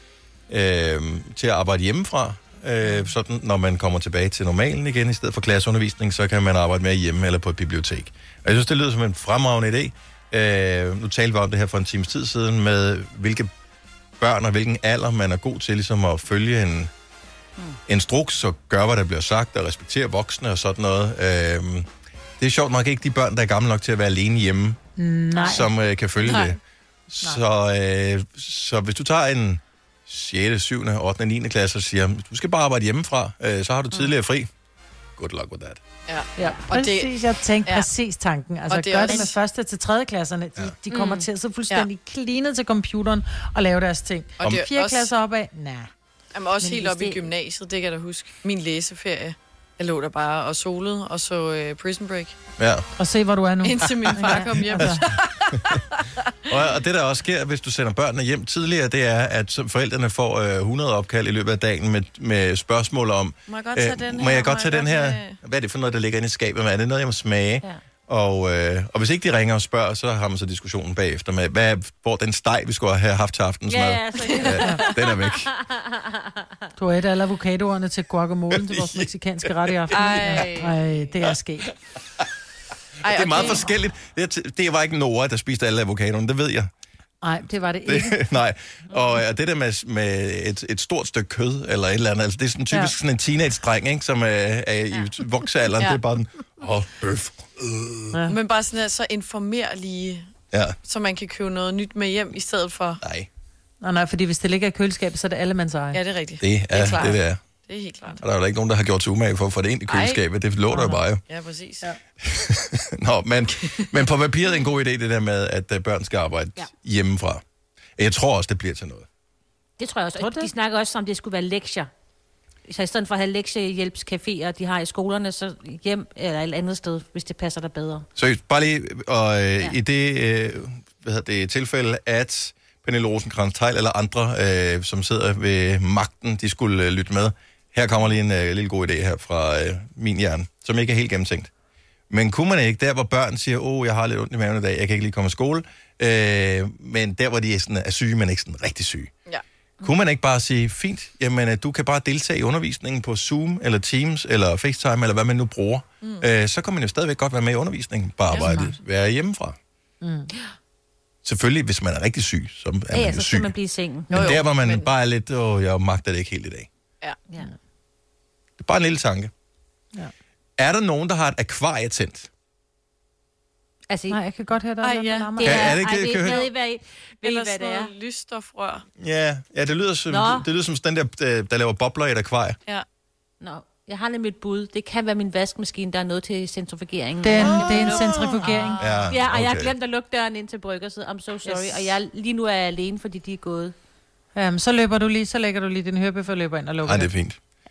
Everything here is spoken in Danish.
øh, til at arbejde hjemmefra. Øh, sådan, når man kommer tilbage til normalen igen, i stedet for klasseundervisning, så kan man arbejde mere hjemme eller på et bibliotek. Og jeg synes, det lyder som en fremragende idé. Øh, nu talte vi om det her for en times tid siden, med hvilke børn og hvilken alder man er god til ligesom at følge en, instruks og gør, hvad der bliver sagt, og respekterer voksne og sådan noget. Øhm, det er sjovt nok ikke de børn, der er gamle nok til at være alene hjemme, Nej. som øh, kan følge Nej. det. Så, øh, så hvis du tager en 6., 7., 8., 9. klasse og siger, du skal bare arbejde hjemmefra, øh, så har du Mm. tidligere fri. Good luck with that. Ja, ja. Og det- præcis. Jeg tænkte ja. præcis tanken. Altså, Og det det gør er det også- med første til tredje klasserne. De, ja. de kommer Mm. til at sidde fuldstændig ja. cleanet til computeren og lave deres ting. Og Og det er Fire også- klasser opad? Nej. Jamen også Men helt hvis op i det- gymnasiet, det kan jeg da huske. Min læseferie. Jeg lå der bare og solede og så øh, Prison Break. Ja. Og se, hvor du er nu. Indtil min far kom hjem. Og, og det, der også sker, hvis du sender børnene hjem tidligere, det er, at så forældrene får øh, 100 opkald i løbet af dagen med, med spørgsmål om... øh, Må jeg godt tage den Må her? jeg godt Må tage jeg den godt her? tage- Hvad er det for noget, der ligger inde i skabet? Hvad er det noget, jeg må smage? Ja. Og, øh, og hvis ikke de ringer og spørger, så har man så diskussionen bagefter med, hvad, hvor den steg, vi skulle have haft til aftensmad, Ja, ja, altså, så- den er væk. Du er et af alle avocadoerne til guacamole til vores meksikanske ret i aften. Ej. Ej, det er sket. Ej, det er okay. meget forskelligt. Det, er- det var ikke Nora, der spiste alle avocadoerne, det ved jeg. Nej, det var det ikke. Det, nej, og øh, det der med, med et, et stort stykke kød eller et eller andet, altså det er sådan typisk Ja. ja. sådan en teenage-dreng, ikke, som øh, er i ja. voksealderen, Ja. ja. det er bare den, åh, oh, bøf. Øh. Ja. Men bare sådan her, så informer lige, Ja. så man kan købe noget nyt med hjem i stedet for. Nej. Nå, nej, fordi hvis det ligger i køleskabet, så er det alle mands eje. Ja, det er rigtigt. Det er det, klart. det, det er. Det er helt klart. Og der er jo da ikke nogen, der har gjort sig umage for at få det ind i Ej. køleskabet, det lå der jo bare jo. Ja, præcis. Ja. Nå, men, men på papiret er det en god idé, det der med, at øh, børn skal arbejde ja. hjemmefra. Jeg tror også, det bliver til noget. Det tror jeg også. Og de snakker også om, at det skulle være lektier. Så i stedet for at have lektiehjælpscaféer, de har i skolerne, så hjem eller et andet sted, hvis det passer dig bedre. Seriøst, bare lige, og øh, ja. i det, øh, hvad hedder det tilfælde, at Pernille rosenkrantz teil eller andre, øh, som sidder ved magten, de skulle øh, lytte med. Her kommer lige en øh, lille god idé her fra øh, min hjerne, som ikke er helt gennemtænkt. Men kunne man ikke, der hvor børn siger, åh, oh, jeg har lidt ondt i maven i dag, jeg kan ikke lige komme i skole, øh, men der hvor de er, sådan, er syge, men ikke sådan rigtig syge, Ja. Kunne man ikke bare sige, fint, jamen, øh, du kan bare deltage i undervisningen på Zoom, eller Teams, eller FaceTime, eller hvad man nu bruger. Mm. Øh, så kan man jo stadigvæk godt være med i undervisningen, bare arbejde, være hjemmefra. Mm. Selvfølgelig, hvis man er rigtig syg, så er Ja, man ja, jo så syg. skal man blive i sengen. Men der, hvor man men... bare er lidt, åh, jeg magter det ikke helt i dag. Ja. ja. Det er bare en lille tanke. Ja. Er der nogen, der har et akvarie tændt? Altså, Nej, jeg kan godt høre dig. Ej, der ja. larmer. Det er- Ja, er det ikke- ej, det- kan jeg høre- ved I, hvad, ved I, Eller hvad det sådan er? Lysterfrør. Ja, ja det, lyder som, Nå. det lyder som den der, øh, der laver bobler i et akvarie. Ja. Nå, jeg har nemlig et bud. Det kan være min vaskemaskine, der er noget til centrifugeringen. Den- det er en Nå. centrifugering. Ja, Ja, ja og jeg har okay. glemt at lukke døren ind til bryggerset. I'm so sorry. Yes. Yes. Og jeg, lige nu er jeg alene, fordi de er gået. Jamen, så løber du lige, så lægger du lige din hørbøf og løber ind og lukker Nej, Ah, det er fint.